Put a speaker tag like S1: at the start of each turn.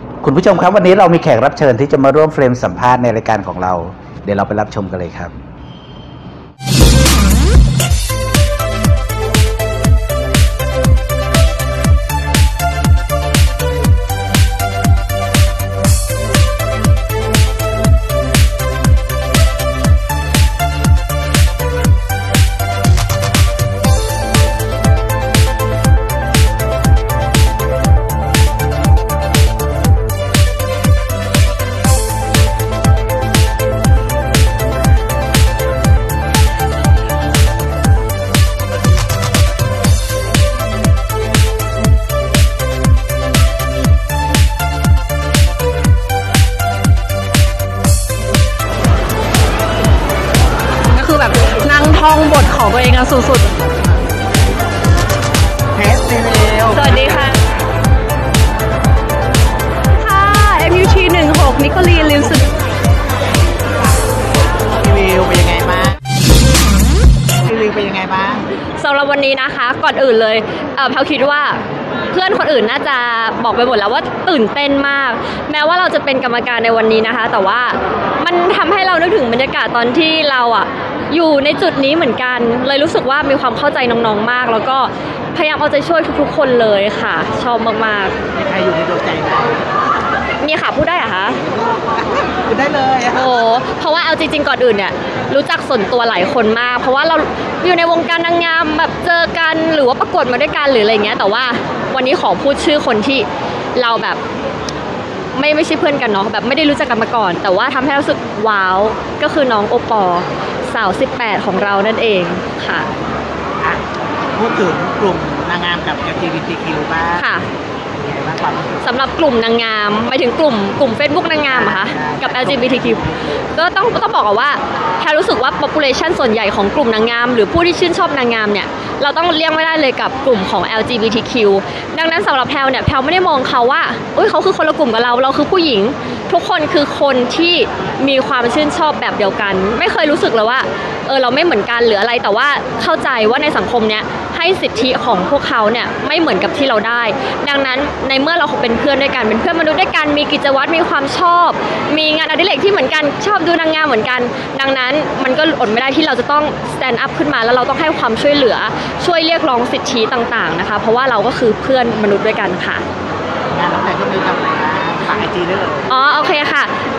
S1: คุณผู้ชมครับวันนี้เรามีแขกรับเชิญที่จะมาร่วมเฟรมสัมภาษณ์ในรายการของเรา เดี๋ยวเราไปรับชมกันเลยครับ
S2: องบทของตัวเองอะสุด
S1: เทสเร็ว
S2: ๆสวัสดีค่ะ ค่ะ MUT 16นิโคลีลิวสุด
S3: รีวิวเป็นยังไงบ้างรีวิวเป็นยังไงบ้าง
S2: สำหรับวันนี้นะคะ ก่อนอื่นเลยเอ่อแพลคิดว่า เพื่อนคนอื่นน่าจะบอกไปหมดแล้วว่าตื่นเต้นมาก แม้ว่าเราจะเป็นกรรมการในวันนี้นะคะ แต่ว่ามันทำให้เรานึกถึงบรรยากาศตอนที่เราอะอยู่ในจุดนี้เหมือนกัน เลยรู้สึกว่ามีความเข้าใจน้องๆมาก แล้วก็พยายามเอาใจช่วยทุกๆ คนเลยค่ะ ชอบมาก
S3: ๆใครอยู่ในดวงใจ ม
S2: ๆมีค่ะพูดได้เหรอะคะ
S3: คุณได้เลยอะ
S2: โอ้เพราะว่าเอาจริงๆก่อนอื่นเนี่ยรู้จักส่วนตัวหลายคนมาก เพราะว่าเราอยู่ในวงการนางงามแบบเจอกันหรือว่าประกวดมาด้วยกันหรืออะไรเงี้ย แต่ว่าวันนี้ขอพูดชื่อคนที่เราแบบไม่ไม่ใช่เพื่อนกันเนาะแบบไม่ได้รู้จักกันมาก่อน แต่ว่าทำให้รู้สึกว้าวก็คือน้องโอปอล์สาว 18 ของเรานั่นเองค่ะ
S3: อะพูดถึงกลุ่มนางงามกับ LGBTQ บ้าง
S2: ค่ะ
S3: เป็นยังไงบ้างความรู้ สำ
S2: หรับกลุ่มนางงามไปถึงกลุ่มกลุ่ม Facebook นางงามอะคะกับ LGBTQ ก็ต้องต้องบอกก่อนว่าแพรรู้สึกว่า population ส่วนใหญ่ของกลุ่มนางงาม หรือผู้ที่ชื่นชอบนางงามเนี่ยเราต้องเลี่ยงไม่ได้เลยกับกลุ่มของ LGBTQ ดังนั้นสำหรับแพลเนี่ยแพลไม่ได้มองเขาว่าอุ้ยเขาคือคนละกลุ่มกับเราเราคือผู้หญิง ทุกคนคือคนที่มีความชื่นชอบแบบเดียวกัน ไม่เคยรู้สึกเลยว่าเออเราไม่เหมือนกันหรืออะไรแต่ว่าเข้าใจว่าในสังคมเนี้ยให้สิทธิของพวกเขาเนี่ยไม่เหมือนกับที่เราได้ ดังนั้นในเมื่อเราเป็นเพื่อนด้วยกันเป็นเพื่อนมนุษย์ด้วยกันมีกิจวัตรมีความชอบ มีงานอดิเรกที่เหมือนกันชอบดูนางงามเหมือนกัน ดังนั้นมันก็อดไม่ได้ที่เราจะต้อง stand up ขึ้นมาแล้วเราต้องให้ความช่วยเหลือช่วยเรียกร้องสิทธิต่างๆนะคะ เพราะว่าเราก็คือเพื่อนมนุษย์ด้วยกันค่ะ
S3: งานตั้งแต่ช่วงนี้ทำอะไรบ้างากไอจีได้เลย
S2: อ๋อ โอเคค่ะ